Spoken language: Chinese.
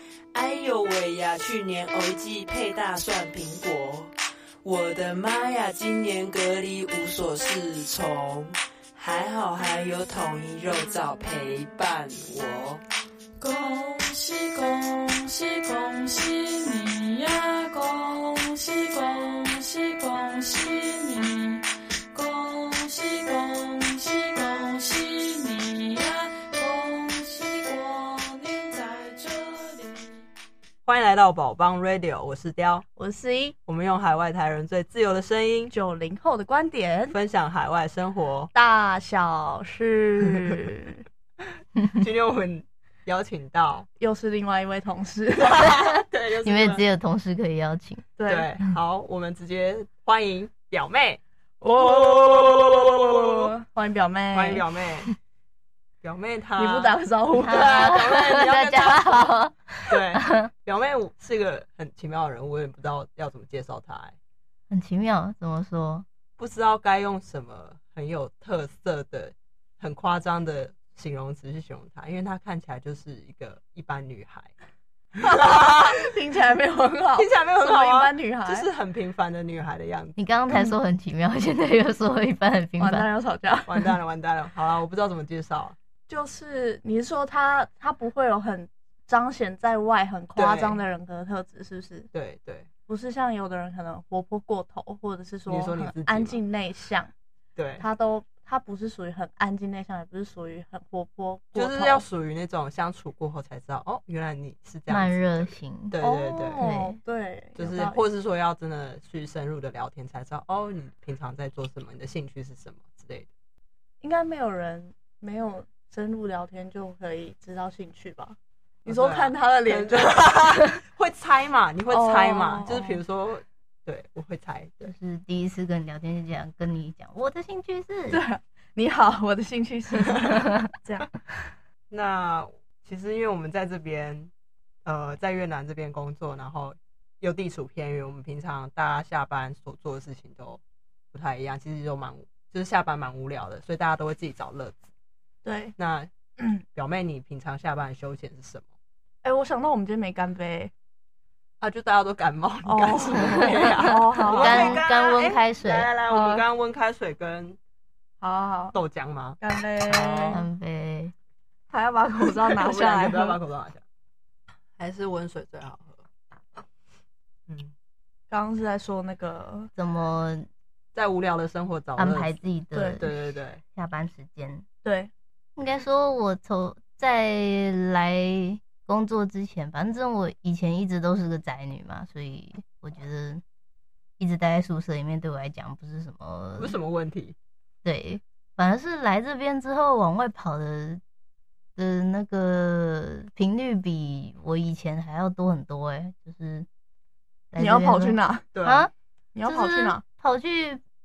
哎呦喂呀，去年偶记配大蒜苹果，我的妈呀，今年隔离无所适从，还好还有统一肉燥陪伴我。恭喜恭喜恭喜你呀！恭喜恭喜恭喜你！恭喜恭喜恭喜你呀！恭喜过年在这里。欢迎来到宝邦 Radio，我是雕，我是十一，我们用海外台人最自由的声音， 九零后的观点，分享海外生活。大小事， 今天我们邀请到， 又是另外一位同事。 对，就是你们也只有同事可以邀请。对，好，我们直接欢迎表妹，哦，欢迎表妹，欢迎表妹，表妹她你不打个招呼，啊表妹你要大跟家好，对，表妹是个很奇妙的人物，我也不知道要怎么介绍她、哎很奇妙，怎么说？不知道该用什么很有特色的、很夸张的形容词去形容她，因为她看起来就是一个一般女孩， 听起来没有很好听，起来没有很好、啊、什么一般女孩就是很平凡的女孩的样子。你刚刚才说很奇妙， 现在又说一般很平完凡。蛋要吵架。完蛋了，完蛋了！好了，我不知道怎么介绍、啊。就是你是说他他不会有很彰显在外很夸张的人格特质，是不是？对对不是像有的人可能活泼过头，或者是说你说你很自己吗安静内向，对，他都他不是属于很安静内向，也不是属于很活泼过就头，是要属于那种相处过后才知道，哦，原来你是这样慢子的热人。型，对对对，哦、对，就有是道理或是说要真的去深入的聊天，才知道哦，你平常在做什么，你的兴趣是什么之类的。应该没有人没有深入聊天就可以知道兴趣吧？你说看他的脸就哦对啊 会猜嘛？你会猜嘛？哦就是比如说，对我会猜，对就是第一次跟你聊天就讲，跟你讲我的兴趣是，对 你好，我的兴趣 是这样，那其实因为我们在这边，呃，在越南这边工作，然后又地处偏远，我们平常大家下班所做的事情都不太一样，其实都蛮无就是下班蛮无聊的，所以大家都会自己找乐子。对。 那嗯表妹，你平常下班的休闲是什么？哎、我想到我们今天没干杯，啊，就大家都感冒，你哦干什么杯 啊？哦，好好我们可干以干啊干温哎开水，来来来，我们好刚刚温开水跟好好，豆浆吗？干杯！好干杯。还要把口哦罩 拿下来不要把喝。口罩拿下，还是温水最好喝。嗯，刚刚是在说那个，怎么在无聊的生活找乐安子排自己对的对对，下班时间？对，应该说，我从在来工作之前，反正我以前一直都是个宅女嘛，所以我觉得一直待在宿舍里面对我来讲不是什么有什么问题？对，反而是来这边之后往外跑的的那个频率比我以前还要多很多哎、就是来你这要边跑之去后哪？ 对啊？你要跑去哪？？跑去